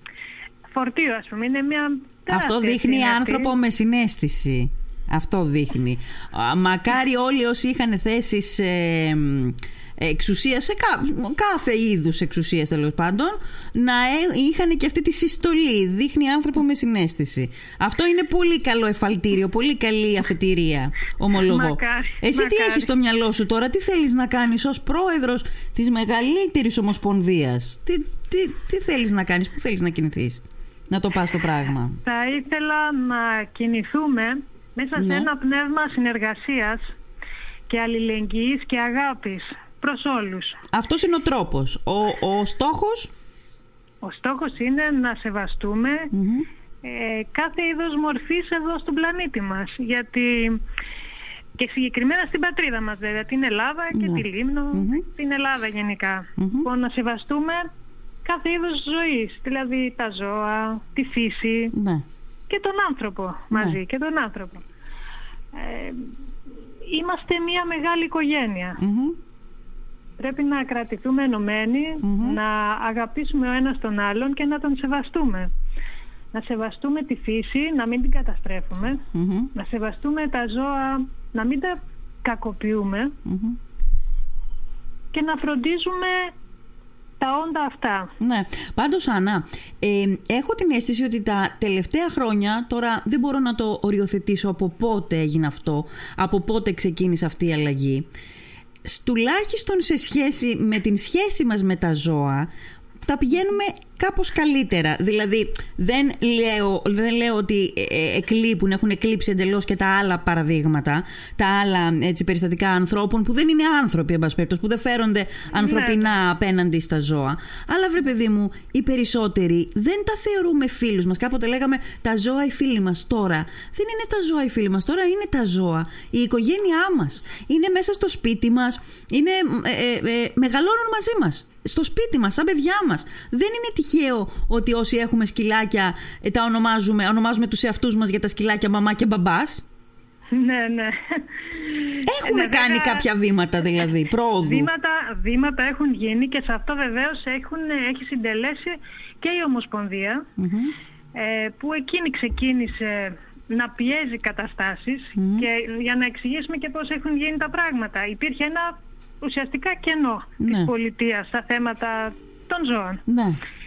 φορτίο, ας πούμε. Είναι μια Αυτό τεράστια δείχνει ευθύνη αυτή. άνθρωπο με συνέστηση. Αυτό δείχνει. Α, Μακάρι όλοι όσοι είχαν θέσεις ε, μ, εξουσίας, σε κα- κάθε είδους εξουσίας τέλος πάντων, να ε- είχαν και αυτή τη συστολή. Δείχνει άνθρωπο με συνέστηση. Αυτό είναι πολύ καλό εφαλτήριο, πολύ καλή αφετηρία, ομολογώ. Μακάρι, Εσύ τι μακάρι. έχεις στο μυαλό σου τώρα, τι θέλεις να κάνεις ως πρόεδρος της μεγαλύτερης ομοσπονδίας; Τι, τι, τι θέλεις να κάνεις, πού θέλεις να κινηθείς, να το πας το πράγμα; Θα ήθελα να κινηθούμε μέσα Ναι. σε ένα πνεύμα συνεργασίας και αλληλεγγύης και αγάπης προς όλους. Αυτός είναι ο τρόπος. Ο, ο στόχος... Ο στόχος είναι να σεβαστούμε Μμμ. ε, κάθε είδος μορφής εδώ στον πλανήτη μας. Γιατί και συγκεκριμένα στην πατρίδα μας βέβαια, την Ελλάδα και Ναι. τη Λίμνο, Μμμ. την Ελλάδα γενικά. Μμμ. Λοιπόν, να σεβαστούμε κάθε είδος ζωής, δηλαδή τα ζώα, τη φύση Ναι. και τον άνθρωπο μαζί, και τον άνθρωπο. Ε, είμαστε μια μεγάλη οικογένεια. Μμμ. Πρέπει να κρατηθούμε ενωμένοι, Μμμ. να αγαπήσουμε ο ένας τον άλλον και να τον σεβαστούμε. Να σεβαστούμε τη φύση, να μην την καταστρέφουμε. Μμμ. Να σεβαστούμε τα ζώα, να μην τα κακοποιούμε Μμμ. και να φροντίζουμε τα όντα αυτά. Ναι. Πάντως, Άννα, ε, έχω την αίσθηση ότι τα τελευταία χρόνια, τώρα δεν μπορώ να το οριοθετήσω από πότε έγινε αυτό, από πότε ξεκίνησε αυτή η αλλαγή, σ- τουλάχιστον σε σχέση με την σχέση μας με τα ζώα, τα πηγαίνουμε κάπως καλύτερα. Δηλαδή, δεν λέω, δεν λέω ότι ε, ε, εκλείπουν, έχουν εκλείψει εντελώς και τα άλλα παραδείγματα, τα άλλα έτσι, περιστατικά ανθρώπων που δεν είναι άνθρωποι, εν πάση περιπτώσει, που δεν φέρονται ανθρωπινά απέναντι στα ζώα. Αλλά βρε παιδί μου, οι περισσότεροι δεν τα θεωρούμε φίλους μας. Κάποτε λέγαμε τα ζώα οι φίλοι μας τώρα. Δεν είναι τα ζώα οι φίλοι μας τώρα, είναι τα ζώα. Η οικογένειά μας. Είναι μέσα στο σπίτι μας. Είναι, ε, ε, ε, μεγαλώνουν μαζί μας. Στο σπίτι μας, σαν παιδιά μας. Δεν είναι τυχαίο ότι όσοι έχουμε σκυλάκια ε, τα ονομάζουμε, ονομάζουμε τους εαυτούς μας για τα σκυλάκια μαμά και μπαμπάς; Ναι, ναι. Έχουμε Ναι, κάνει βέβαια, κάποια βήματα δηλαδή, πρόοδου; Βήματα, βήματα έχουν γίνει και σε αυτό βεβαίως έχουν, έχει συντελέσει και η Ομοσπονδία Μμμ. ε, που εκείνη ξεκίνησε να πιέζει καταστάσεις Μμμ. και για να εξηγήσουμε και πώς έχουν γίνει τα πράγματα. Υπήρχε ένα ουσιαστικά κενό Ναι. της πολιτείας στα θέματα των ζώων. Ναι.